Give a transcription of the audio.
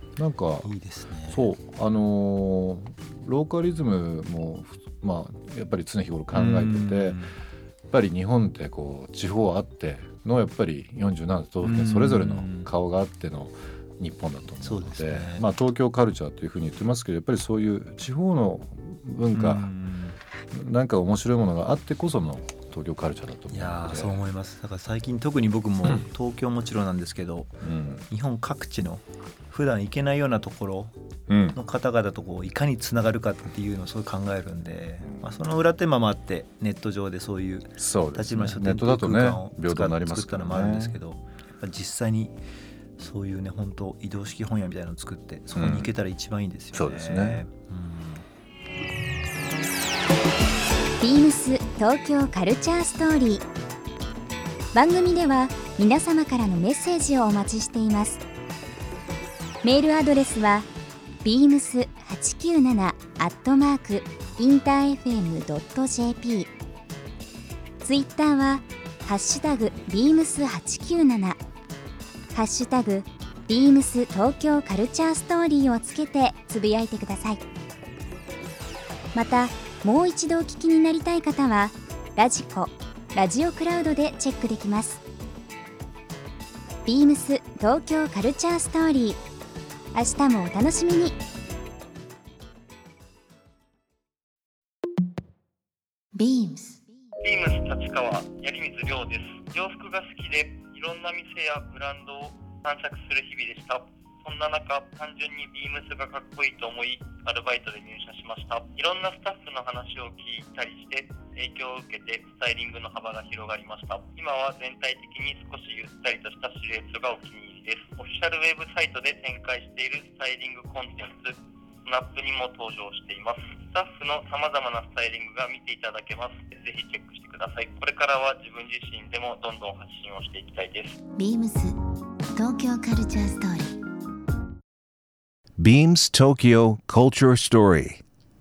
なんかいいですね。そうあのーローカリズムもまあやっぱり常日頃考えててやっぱり日本ってこう地方あってのやっぱり47都道府県それぞれの顔があっての日本だと思うのでね。まあ、東京カルチャーというふうに言ってますけどやっぱりそういう地方の文化、うん。なんか面白いものがあってこその東京カルチャーだと思いうやので。ーそう思います。だから最近特に僕も東京もちろんなんですけどうん。日本各地の普段行けないようなところうん。の方々とこういかにつながるかっていうのをすごい考えるんで、まあ、その裏手間もあってネット上でそういう立花書店とね空間を平等になります作ったのもあるんですけど、実際にそういうね本当移動式本屋みたいなのを作ってそこに行けたら一番いいですよね。そうですねビームス東京カルチャーストーリー。番組では皆様からのメッセージをお待ちしています。メールアドレスは beams897 アットマークインター FM.jp ツイッターはハッシュタグ beams897 ハッシュタグビームス東京カルチャーストーリーをつけてつぶやいてください。またもう一度お聞きになりたい方はラジコラジオクラウドでチェックできます。ビームス東京カルチャーストーリー。明日もお楽しみに。ビームス。ビームス立川槍水亮です。洋服が好きでいろんな店やブランドを探索する日々でした。そんな中単純にビームスがかっこいいと思いアルバイトで入社しましたいろんなスタッフの話を聞いたりして影響を受けてスタイリングの幅が広がりました今は全体的に少しゆったりとしたシルエットがお気に入りですオフィシャルウェブサイトで展開しているスタイリングコンテンツスナップにも登場しています。スタッフの様々なスタイリングが見ていただけます。ぜひチェックしてください。これからは自分自身でもどんどん発信をしていきたいです。ビームス東京カルチャーストーリー Beams Tokyo Culture Story.